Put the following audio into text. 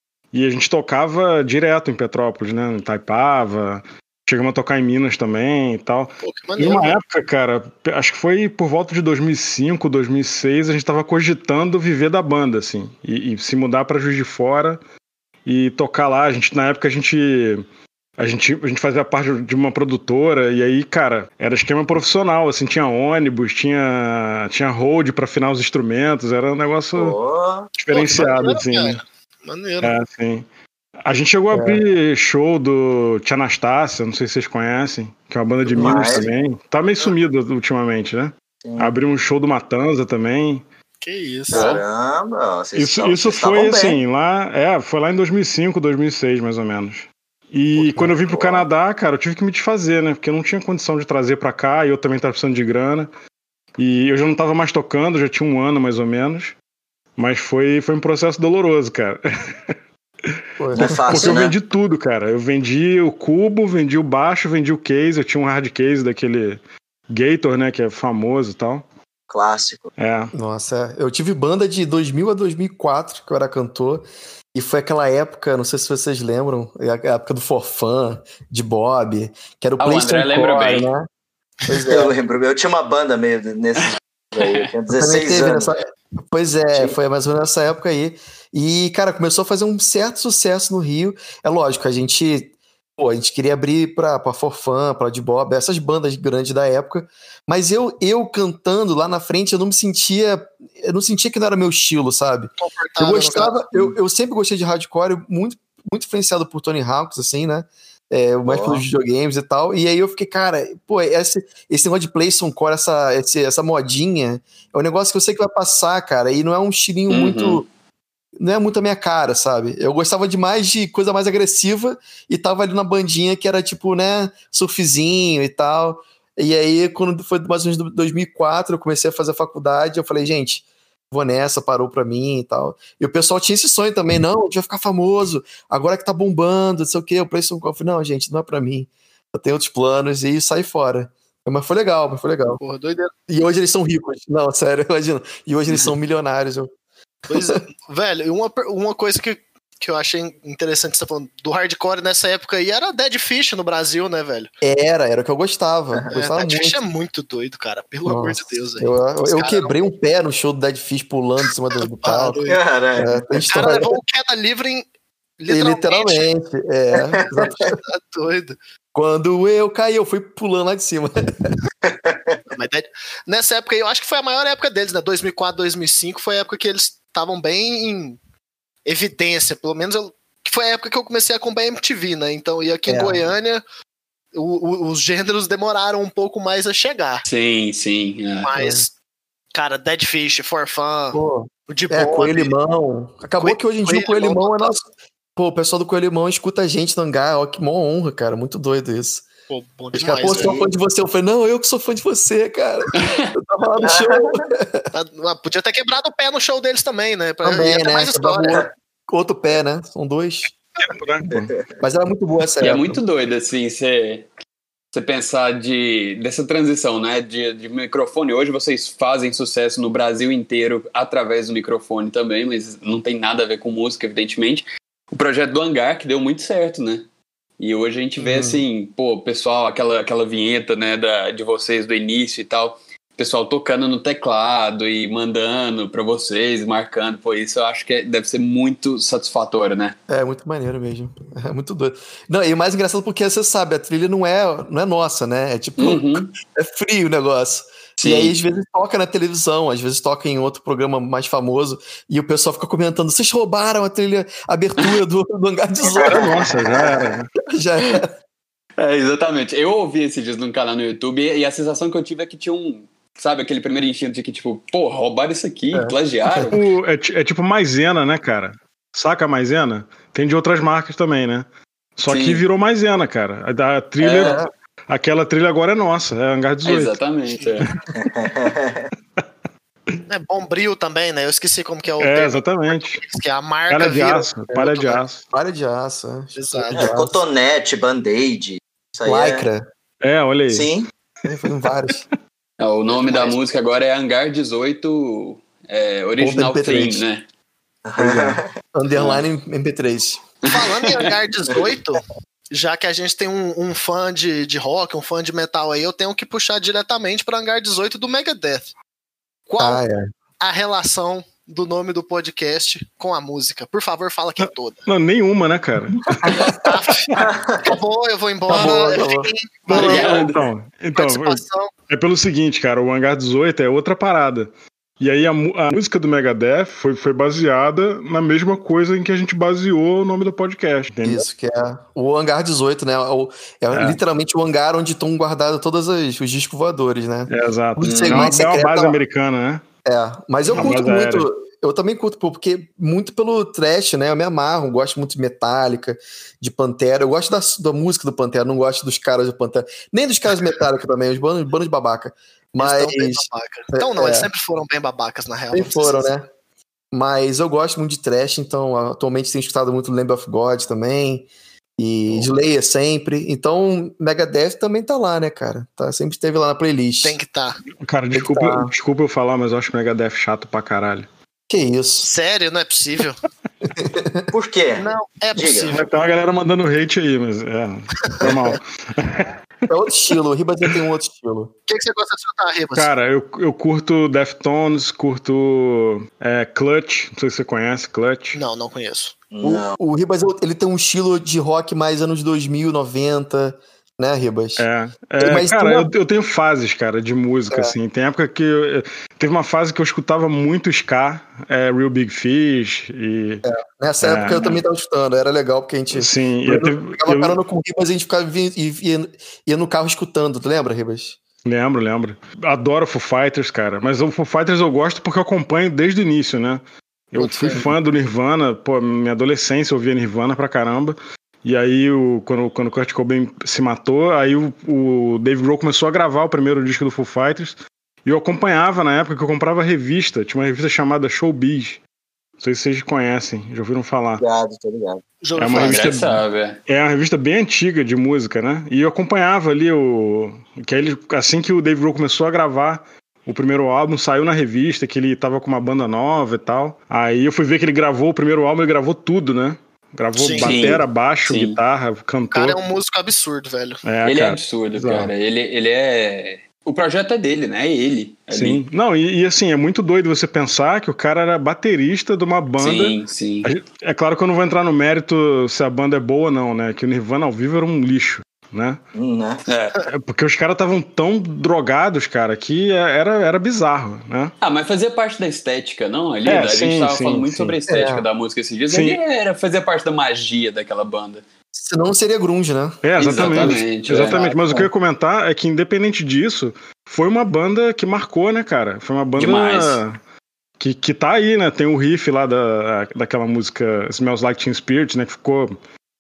E a gente tocava direto em Petrópolis, né? Em Taipava. Chegamos a tocar em Minas também e tal. Pô, que maneiro, e uma época, cara, acho que foi por volta de 2005, 2006, a gente tava cogitando viver da banda, assim. E, e se mudar para Juiz de Fora e tocar lá. A gente, na época, a gente a gente, a gente fazia parte de uma produtora e aí, cara, era esquema profissional, assim, tinha ônibus, tinha, tinha hold para afinar os instrumentos, era um negócio oh, diferenciado, pô, assim. Né? Maneiro. É, sim. A gente chegou a é. abrir show do Tia Anastácia, não sei se vocês conhecem, que é uma banda de Minas também. Tá meio sumido ultimamente, né? Abriu um show do Matanza também. Que isso. Caramba, isso, isso foi assim, lá, é, foi lá em 2005, 2006, mais ou menos. E Pô, quando eu vim pro Canadá, cara, eu tive que me desfazer, né? Porque eu não tinha condição de trazer para cá e eu também tava precisando de grana. E eu já não tava mais tocando, já tinha um ano mais ou menos. Mas foi, foi um processo doloroso, cara. Pô, é fácil, Porque eu né? vendi tudo, cara. Eu vendi o cubo, vendi o baixo, vendi o case. Eu tinha um hard case daquele Gator, né? Que é famoso e tal. Clássico. É. Nossa, eu tive banda de 2000 a 2004, que eu era cantor. E foi aquela época, não sei se vocês lembram, a época do Forfan, de Bob, que era o ah, PlayStation Core, né? Pois é. Eu lembro, eu tinha uma banda meio nesse eu tinha 16 anos. Nessa... Pois é, foi mais ou menos nessa época aí. E, cara, começou a fazer um certo sucesso no Rio. É lógico, a gente. Pô, a gente queria abrir pra, pra Forfã, pra de Bob, essas bandas grandes da época. Mas eu, eu cantando lá na frente, eu não me sentia. Eu não sentia que não era meu estilo, sabe? Eu gostava, eu, eu sempre gostei de hardcore, muito, muito influenciado por Tony Hawks, assim, né? é, mais oh. pelos videogames e tal. E aí eu fiquei, cara, pô, esse, esse negócio de PlayStation Core, essa, esse, essa modinha, é um negócio que eu sei que vai passar, cara, e não é um estilinho uhum. muito. Não é muito a minha cara, sabe? Eu gostava demais de coisa mais agressiva e tava ali na bandinha que era tipo, né, surfzinho e tal. E aí, quando foi mais ou menos 2004, eu comecei a fazer a faculdade, eu falei, gente, vou nessa, parou pra mim e tal. E o pessoal tinha esse sonho também, não, a gente vai ficar famoso, agora que tá bombando, não sei o quê, o PlayStation Golf, não, gente, não é pra mim. Eu tenho outros planos e saí fora. Mas foi legal, mas foi legal. Porra, doideira. E hoje eles são ricos. Não, sério, imagina. E hoje eles são milionários. Eu... Pois é. Velho, uma, uma coisa que que eu achei interessante você tá falando do hardcore nessa época aí era Dead Fish no Brasil, né, velho? Era, era o que eu gostava. Eu gostava é, Dead muito. Fish é muito doido, cara. Pelo Nossa, amor de Deus. Aí. Eu, eu, eu quebrei um pé no show do Dead Fish pulando em cima do, palco. Caralho. É, o cara levou o queda livre em. Literalmente. literalmente é. tá doido. Quando eu caí, eu fui pulando lá de cima. Mas nessa época aí, eu acho que foi a maior época deles, né? 2004, 2005 foi a época que eles estavam bem em evidência, pelo menos eu, que foi a época que eu comecei a acompanhar MTV, né? Então, e aqui é. em Goiânia, o, o, os gêneros demoraram um pouco mais a chegar. Sim, sim. É. Mas, cara, Dead Fish, For Fun, Pô, o de é, Coelho Limão. Acabou que hoje em dia o Coelho Limão é nosso. Pô, o pessoal do Coelho Limão escuta a gente no hangar, ó, que mó honra, cara. Muito doido isso. Pô, bom demais, Pô, sou fã de você. Eu falei, não, eu que sou fã de você, cara. Eu tava lá no show. Ah, podia ter quebrado o pé no show deles também, né? Pra, também, né? mais história. Outro pé, né? São dois. Mas era muito boa essa E é época. é muito doido, assim, você você pensar de, dessa transição, né? De, de microfone. Hoje vocês fazem sucesso no Brasil inteiro através do microfone também, mas não tem nada a ver com música, evidentemente. O projeto do Hangar, que deu muito certo, né? E hoje a gente vê uhum. assim, pô, pessoal, aquela, aquela vinheta, né, da, de vocês do início e tal, pessoal tocando no teclado e mandando para vocês, marcando, pô, isso eu acho que é, deve ser muito satisfatório, né? É, muito maneiro mesmo. É muito doido. Não, e o mais engraçado porque você sabe, a trilha não é, não é nossa, né? É tipo, uhum. é frio o negócio. E aí, às vezes, toca na televisão, às vezes toca em outro programa mais famoso, e o pessoal fica comentando: vocês roubaram a trilha a abertura do, do Hangar 18. Nossa, já era. Já era. É, exatamente. Eu ouvi esses dias num canal no YouTube e a sensação que eu tive é que tinha um. Sabe, aquele primeiro instinto de que, tipo, pô, roubaram isso aqui, É. plagiaram. O- é, ti- é tipo maisena, né, cara? Saca a maisena? Tem de outras marcas também, né? Só Sim. que virou maisena, cara. A da trilha, aquela trilha agora é nossa, é Hangar É, 18. exatamente. É. É Bombril também, né? Eu esqueci como que é o É, exatamente. que é a marca Palha de vira- aço, palha de aço. Palha de aço. é. Exato. É, cotonete, band-aid. Isso aí é... Lycra. É, olha aí. Sim. É, Foi em vários. É, o nome da música agora é Hangar 18 é, Original Ou MP3. Theme, né? Underline MP3. Falando em Hangar 18, já que a gente tem um, um fã de, de rock, um fã de metal aí, eu tenho que puxar diretamente para Hangar 18 do Megadeth. Qual Ah, é. a relação do nome do podcast com a música? Por favor, fala aqui toda. Não, nenhuma, né, cara? Acabou, eu vou embora. Acabou, acabou. Fiquem Não, não, Obrigado. então, então é pelo seguinte, cara, o Hangar 18 é outra parada. E aí a, a música do Megadeth foi, foi baseada na mesma coisa em que a gente baseou o nome do podcast, entendeu? Isso, que é o hangar 18, né? O- é, É. literalmente o hangar onde estão guardados todos as- os discos voadores, né? É, exato. Muito É uma, é uma base americana, né? É, mas eu Uma curto base aérea. muito. Eu também curto, porque muito pelo trash, né? Eu me amarro, gosto muito de Metallica, de Pantera. Eu gosto da, da música do Pantera, não gosto dos caras do Pantera. Nem dos caras Metallica também, os bandos, bandos de babaca. Mas. Eles tão bem babaca. Então não, é. eles sempre foram bem babacas, na real. Não foram, né? Mas eu gosto muito de trash, então atualmente tenho escutado muito Lamb of God também. E Slayer sempre. Então, Megadeth também tá lá, né, cara? Tá, sempre esteve lá na playlist. Tem que estar. Cara, desculpa, tá. desculpa eu falar, mas eu acho Megadeth chato pra caralho. Que isso? Sério, não é possível. Por quê? Não, é Diga. possível. Tem uma galera mandando hate aí, mas é normal. É outro estilo. O Ribas tem um outro estilo. O que, que você gosta de escutar, Ribas? Cara, eu, eu curto Deftones, curto é, Clutch, não sei se você conhece Clutch. Não, não conheço. Não. O, o Ribas, ele tem um estilo de rock mais anos 2000, 90, né, Ribas? É, é, Mas cara, uma- eu, eu tenho fases, cara, de música, É. assim. Tem época que. eu- teve uma fase que eu escutava muito Ska, é, Real Big Fish, e. Nessa É. época eu também tava escutando. Era legal porque a gente Assim, eu eu, teve- ficava eu parando com o Ribas e a gente ficava e ia, ia no carro escutando. Tu lembra, Ribas? lembro, lembro. Adoro Foo Fighters, cara. Mas o Foo Fighters eu gosto porque eu acompanho desde o início, né? Eu fui fã do Nirvana, pô, minha adolescência eu ouvia Nirvana pra caramba. E aí, o, quando, quando o Kurt Cobain se matou, aí o, o Dave Grohl começou a gravar o primeiro disco do Foo Fighters. E eu acompanhava na época que eu comprava revista. Tinha uma revista chamada Showbiz. Não sei se vocês conhecem, já ouviram falar. Ligado, tô ligado. É uma O revista- é. É uma revista bem antiga de música, né? E eu acompanhava ali o. Que ele, assim que o Dave Grohl começou a gravar o primeiro álbum, saiu na revista que ele tava com uma banda nova e tal. Aí eu fui ver que ele gravou o primeiro álbum, ele gravou tudo, né? Gravou Sim. batera, baixo, Sim. guitarra, O cantor. cara é um músico absurdo, velho. É, ele é cara. absurdo, bizarro. cara. Ele, ele é. O projeto é dele, né? É ele. ali. Sim. Não, e, e assim, é muito doido você pensar que o cara era baterista de uma banda. Sim, sim. Gente- É claro que eu não vou entrar no mérito se a banda é boa ou não, né? Que o Nirvana ao vivo era um lixo, né? Né? É. É porque os caras estavam tão drogados, cara, que é- era, era bizarro, né? Ah, mas fazia parte da estética, não? Ali, É, a sim, gente tava sim, falando muito sim. sobre a estética É. da música esses dias. Sim. Era, fazia parte da magia daquela banda. Senão não seria grunge, né? É, exatamente. Exatamente, Exatamente. é. Mas o que eu ia comentar é que, independente disso, foi uma banda que marcou, né, cara? Foi uma banda. Demais. Que, que tá aí, né? Tem o riff lá da, daquela música Smells Like Teen Spirit, né? Que ficou.